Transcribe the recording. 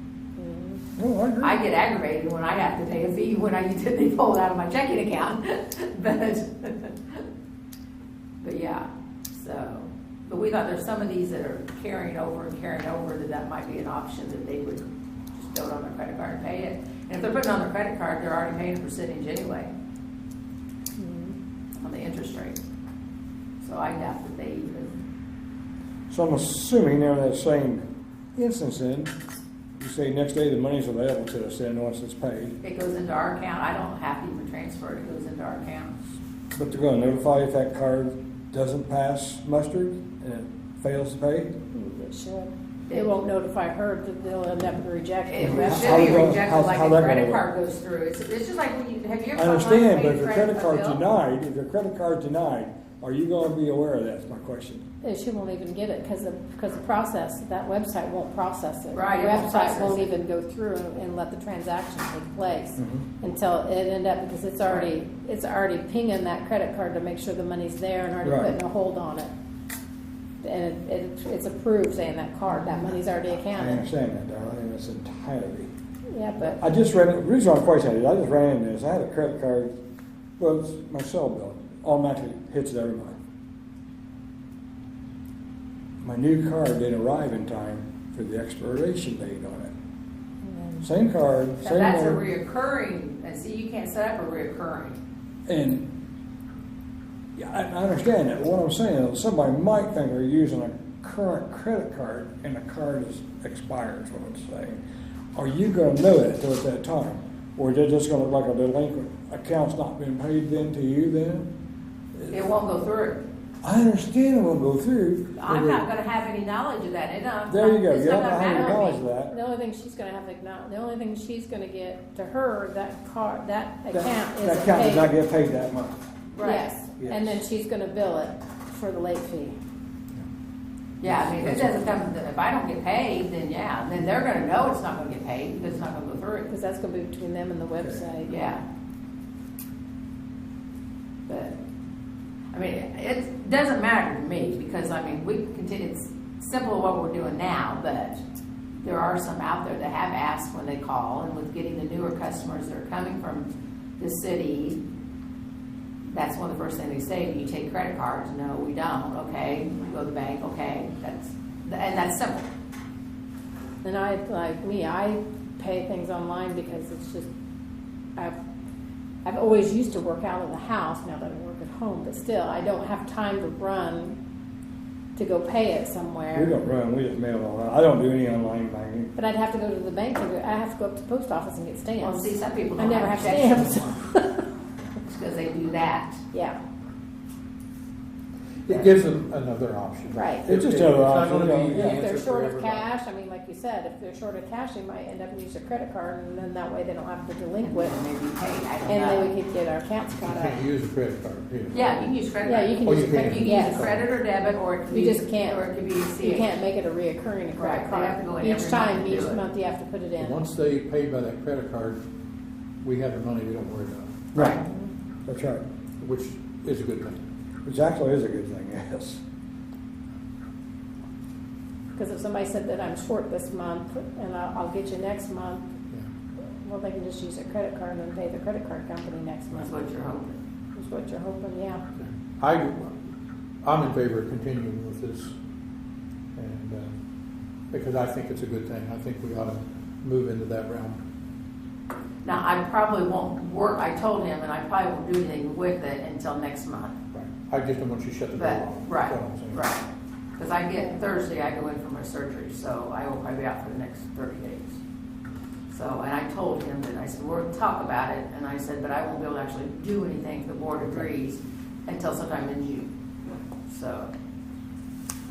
No, Oh, I agree. I get aggravated when I have to pay a fee when I utility pull it out of my checking account, but, but yeah, so. But we thought there's some of these that are carrying over and carrying over, that that might be an option, that they would just throw it on their credit card and pay it. And if they're putting it on their credit card, they're already paying a percentage anyway on the interest rate. So I doubt that they even, So I'm assuming in that same instance then, you say next day the money's available to us then, once it's paid. it goes into our account, I don't have to even transfer it, it goes into our account. But they're gonna notify if that card doesn't pass mustard and it fails to pay. Mm, It should. They won't notify her that they'll end up It rejecting would it. was- should be How- how- rejected like how a that credit gonna card goes through, it's, it's just like when you, have you I ever? gone online and understand, but paid if a your credit card bill? denied, if your credit card denied, are you gonna be aware of that, is my question. And She won't even get it because of, because the process, that website won't process it. Right, The it won't website process won't it. even go through and and let the transaction take place Mhm. until it end up, because it's already, it's already pinging that credit card to make sure the money's there and already Right. putting a hold on it. And it, it- it's approved saying that card, that money's already I accounted. understand that, darling, in its entirety. Yeah, but. I just ran, the reason I'm questioning it, I just ran into this, I had a credit card, well, it's my cell bill, automatically hits it every month. My new card didn't arrive in time for the expiration date on it. Same card, Mm-hmm. Now, same that's a number, reoccurring, and see, you can't set up a reoccurring, and, yeah, I, I understand that, but what I'm saying is, somebody might think they're using a current credit card and the card is expired, is what I'm saying. Are you gonna know that though at that time? Or they're just gonna look like a delinquent, account's not been paid then to you then? it won't go through. I understand it won't go through. but I'm they- not gonna have any knowledge of that, and I'm. There you go, it's you not don't gonna have any matter to me. knowledge of that. The only thing she's gonna have to acknowledge, the only thing she's gonna get to her, that car, that That- account That is account does not paid. get paid that month. Right. Yes, Yes. and then she's gonna bill it for the late fee. Yeah, I mean, if it doesn't come, if I don't get paid, then yeah, then they're gonna know it's not gonna get paid, because it's not gonna go through. Because that's gonna be between them and the website. Yeah. But, I mean, it doesn't matter to me, because, I mean, we continue, it's simple what we're doing now, but there are some out there that have asked when they call, and with getting the newer customers that are coming from the city, that's one of the first things they say, do you take credit cards? No, we don't, okay, we go to the bank, okay, that's, and that's simple. And I, like me, I pay things online because it's just, I've, I've always used to work out of the house, now that I work at home, but still, I don't have time to run to go pay it somewhere. We don't run, we just mail all out. I don't do any online banking. But I'd have to go to the bank and go, I have to go up to the post office and get stamps. Well, see, some people I don't never have have checks, stamps. because they do that. yeah, It gives them another option. Right. It's just It- another not option, gonna yeah. be the Yeah, if they're answer for short of everybody. cash, I mean, like you said, if they're short of cash, they might end up using their credit card, and then that way they don't have the delinquent, And maybe paid, I don't know. and then we could get our accounts You caught can't up. use a credit card, period. Yeah, you can use credit. Yeah, you can Oh, use you a can. credit, You can use credit or debit, or it can be. You just can't- Or it can be You CH. can't make it a reoccurring credit Right, they have to go card. in Each every time, month and each do it. month, you have to put it in. Once they pay by that credit card, we have the money we don't worry about, Right. That's right, which is a good thing. which actually is a good thing, yes. Because if somebody said that I'm short this month, and I'll, I'll get you next month, Yeah. well, they can just use their credit card and then pay the credit card company next That's month. what you're hoping. Is what you're hoping, yeah. I, I'm in favor of continuing with this, and, uh, because I think it's a good thing. I think we ought to move into that realm. Now, I probably won't work, I told him, and I probably won't do anything with it until next month. I just don't want you to shut the door But, off. That's right, all I'm saying. right. Because I get, Thursday, I go in for my surgery, so I will probably be out for the next thirty days. So, and I told him that, I said, we will talk about it, and I said, but I won't be able to actually do anything if the board agrees until sometime in June. So,